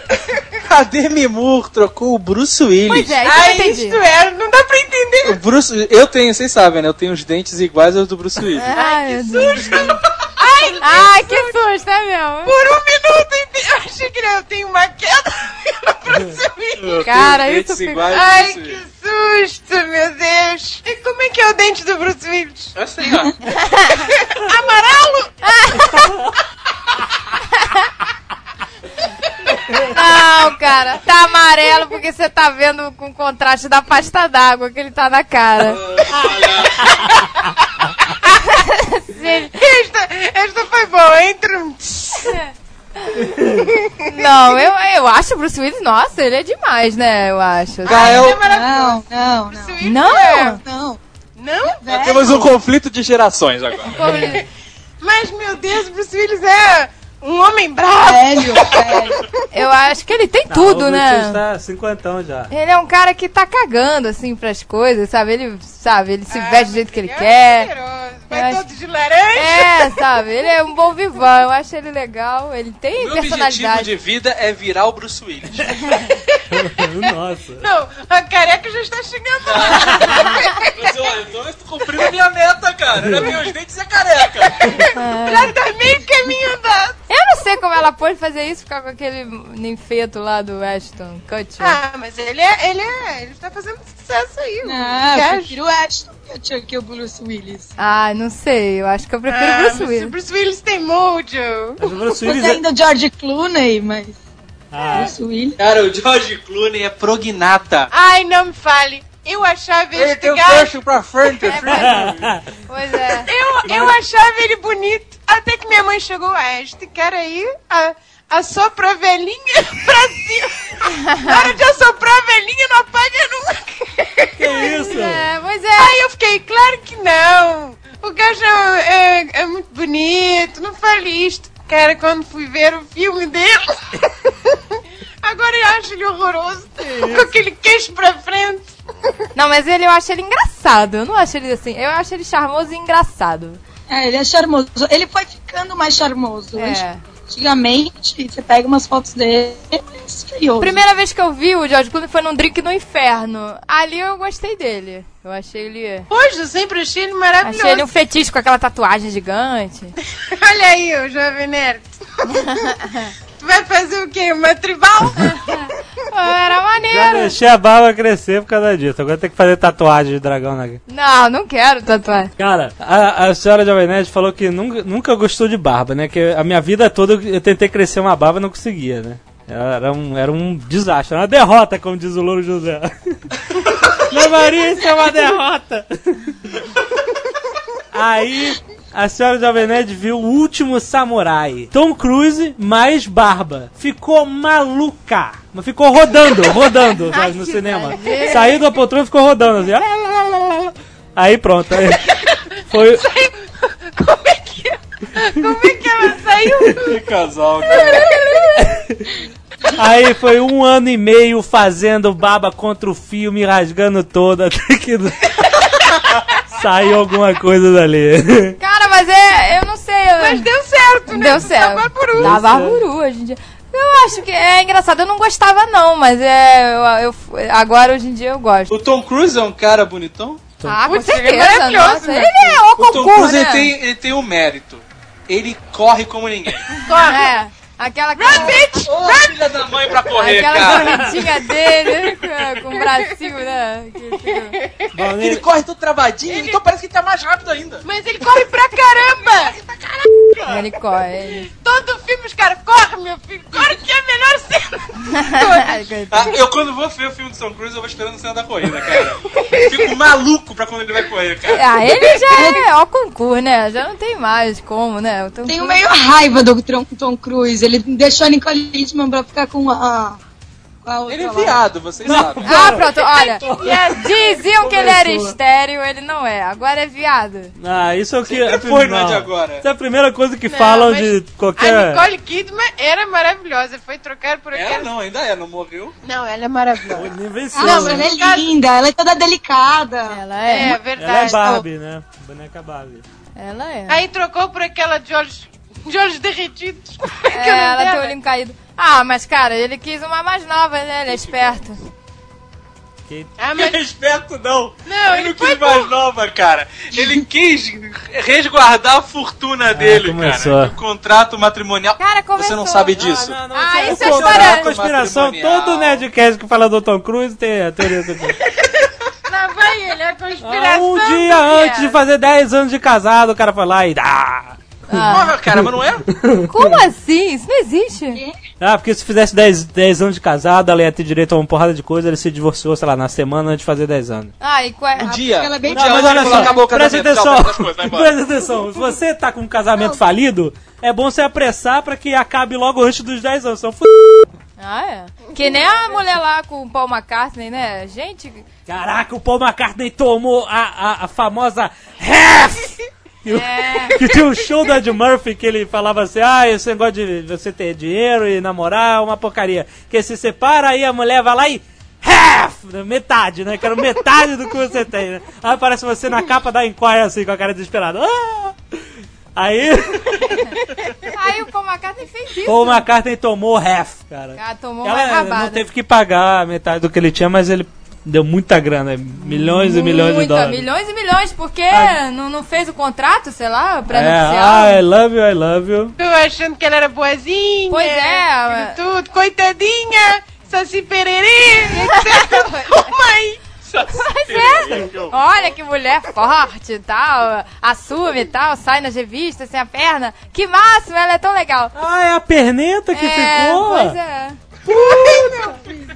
A Demi Moore trocou o Bruce Willis. Pois é, isso eu Ah, entendi. isto era, não dá pra entender. O Bruce, eu tenho, vocês sabem, né? Eu tenho os dentes iguais aos do Bruce Willis. Ai, que susto. Ai, que susto, é mesmo. Por um minuto, ente- eu achei que ele- eu tenho uma queda pro Suíço. Eu Cara, tenho isso dentes fica- iguais ao Ai, Bruce que Willis. susto, meu Deus! E como Assim, é que é o dente do Bruce Willis? Eu sei, ó. Amarelo? cara. Tá amarelo porque você tá vendo com o contraste da pasta d'água que ele tá na cara. Sim. Esta, esta foi boa, hein, Trum? Não, eu, eu acho o Bruce Willis, nossa, ele é demais, né? Eu acho. Isso é Não? Não, maravilhoso. não, não. Não? Não. Não? velho. Temos um conflito de gerações agora. Mas, meu Deus, Bruce Willis é um homem bravo. É, Velho, velho. Eu acho que ele tem Não, tudo, o né? Bruce tá cinquentão já. Ele é um cara que tá cagando, assim, pras coisas, sabe? Ele, sabe, ele se veste do jeito que ele é quer. cheiroso. Eu Vai acho- todo de laranja. É, sabe? Ele é um bom vivan, eu acho ele legal. Ele tem Meu objetivo personalidade. de vida é virar o Bruce Willis. Nossa. Não, a careca já está chegando lá. Mas olha, eu tô- eu tô cumprindo a minha meta, cara. Era meus dentes e a careca. Já tá meio caminho andado. Ah. Eu não sei como ela pôde fazer isso, ficar com aquele ninfeto lá do Ashton Kutcher. Ah, mas ele é, ele é, ele tá fazendo sucesso aí. Não, Você eu acha? prefiro o Ashton Kutcher que o Bruce Willis. Ah, não sei, eu acho que eu prefiro Ah, o Bruce mas Willis. Bruce Willis tem mojo. Mas o Bruce Willis Você é... ainda o George Clooney, mas Ah, Bruce Willis. Cara, o George Clooney é prognata. Ai, não me fale. Eu achava Ele este tem um gajo. gancho pra frente, assim. tipo- Pois é. Eu, eu achava ele bonito. Até que minha mãe chegou a este cara aí, a, assopra a velhinha pra cima. Na hora de assoprar a velhinha, não apaga nunca. que isso? É, pois é. Aí eu fiquei, claro que não. O gajo é, é- é muito bonito, não fale isto. Cara, quando fui ver o filme dele, agora eu acho ele horroroso. Com aquele queixo pra frente. Não, mas ele eu acho ele engraçado. Eu não acho ele assim. Eu acho ele charmoso e engraçado. É, ele é charmoso. Ele foi ficando mais charmoso. É. Antigamente, você pega umas fotos dele, é feioso. Primeira vez que eu vi o George Clooney foi num drink no inferno. Ali eu gostei dele. Eu achei ele. Poxa, eu sempre achei ele maravilhoso. Achei ele um fetiche com aquela tatuagem gigante. Olha aí, o jovem nerd. tu vai fazer o quê? Uma tribal? Ah, Era Já maneiro. deixei a barba crescer por causa disso. Agora tem que fazer tatuagem de dragão na Não, não quero tatuagem. Cara, a, a senhora Jovem Nerd falou que nunca, nunca gostou de barba, né? Que a minha vida toda eu eu tentei crescer uma barba e não conseguia, né? Era um, era um desastre, era uma derrota, como diz o Louro José. Levaria isso é uma derrota! Aí, a senhora Jovem Nerd viu o último samurai. Tom Cruise mais barba. Ficou maluca. Mas ficou rodando, rodando sabe, no cinema. Saiu da poltrona e ficou rodando. Assim, lá, lá, lá, lá, lá. Aí pronto. Aí foi. Como é que Como é que ela saiu? Que casal, cara. Aí foi um ano e meio fazendo baba contra o fio, me rasgando toda, até que saiu alguma coisa dali. Cara, mas é. Eu não sei. Eu... Mas deu certo, né? Deu Tu certo. Tá baburu. Dá barburu hoje em dia. Eu acho que é engraçado. Eu não gostava, não, mas é. Eu, eu- agora hoje em dia eu gosto. O Tom Cruise é um cara bonitão? Ah, com Putz, ele é certeza. maravilhoso, nossa, né? Ele é o O Tom concurso. Cruise ele Né? tem, ele tem um mérito. Ele corre como ninguém. É. Aquela. Run, bitch! Ô, filha da mãe pra correr, Aquela cara. corridinha dele né, com- com o bracinho, né? Que- que- Bom, Ele né? corre todo travadinho, então parece que ele tá mais rápido ainda. Mas ele corre pra caramba! Ele corre. ele- Todo filme os caras correm, meu filho. Corre que é a melhor cena. Ah, eu quando vou ver o filme do Tom Cruise, eu vou esperando a cena da corrida, cara. Eu Fico maluco pra quando ele vai correr, cara. Ah, ele já é ó concurso, né? Já não tem mais como, né? O Tom Tenho Cruise- um meio raiva do Tom, Tom Cruise. Ele deixou a Nicole Kidman pra ficar com a. com a outra Ele é lá. viado, vocês sabem. Ah, pronto, olha. é, Diziam que ele era estéreo, ele não é. Agora é viado. Ah, isso é o que. Sempre foi, não é de agora. Isso é a primeira coisa que Não, falam mas de A qualquer. Nicole Kidman era maravilhosa. Foi trocar por Ela aquela... não, ainda é, não morreu. Não, ela é maravilhosa. Ah, Invencível. não, ela é linda, ela é toda delicada. Ela É, é. Ela é verdade. Barbie, né? Boneca Barbie. Ela é. Aí trocou por aquela de olhos, de olhos derretidos. Como que É, é o nome ela tem o dela? olhinho caído. Ah, mas cara, ele quis uma mais nova, né? Ele é esperto. Ah, Que mas respeito, não. Não, ele ele não quis foi mais nova, cara. Ele quis resguardar a fortuna dele, Ah, começou. cara. O contrato matrimonial. Cara, começou. Você não sabe disso. Ah, isso é o história- contrato, conspiração. matrimonial. Todo nerdcast que fala do Tom Cruise tem a teoria do lá vai ele, é a Ah, conspiração. Um do dia viado. antes de fazer 10 anos de casado, o cara foi lá e. Ah, Ah, Porra, cara, mas não é? como assim? Isso não existe. Ah, porque se fizesse 10, 10 anos de casado, ela ia ter direito a uma porrada de coisa, ele se divorciou, sei lá, na semana antes de fazer 10 anos. Ah, e qual é? Um dia. ela é bem- Um Não, dia mas antes de olha né? só, colocar a boca presta na mesa, atenção, calma, essas coisas, vai embora. presta atenção. Se você tá com um casamento falido, é bom você apressar pra que acabe logo antes dos 10 anos. São f... Ah, é? Que nem a mulher lá com o Paul McCartney, né? Gente, Caraca, o Paul McCartney tomou a, a, a famosa half! é... Que tinha o show do Ed Murphy que ele falava assim: ah, esse negócio de você ter dinheiro e namorar é uma porcaria. Que se separa, aí a mulher vai lá e. Half! né, Metade, né? Quero metade do que você tem, né? Aí aparece você na capa da Enquire assim, com a cara desesperada. Ah! Aí, Aí o Paul McCartney fez isso. Paul McCartney tomou half, cara. Ah, tomou uma Ela rabada. não teve que pagar metade do que ele tinha, mas ele deu muita grana, milhões e milhões de Muita, dólares. Ah. milhões e milhões, porque não, não fez o contrato, sei lá, pra É, anunciar. ah, I love you, I love you. Eu achando que ela era boazinha. Pois é, aquilo Tudo, coitadinha. Saci pererê. Mãe. Pois é. Olha que mulher forte e tal, assume e tal, sai nas revistas sem a perna. Que máximo, ela é tão legal. Ah, é a perneta que é, ficou? pois é.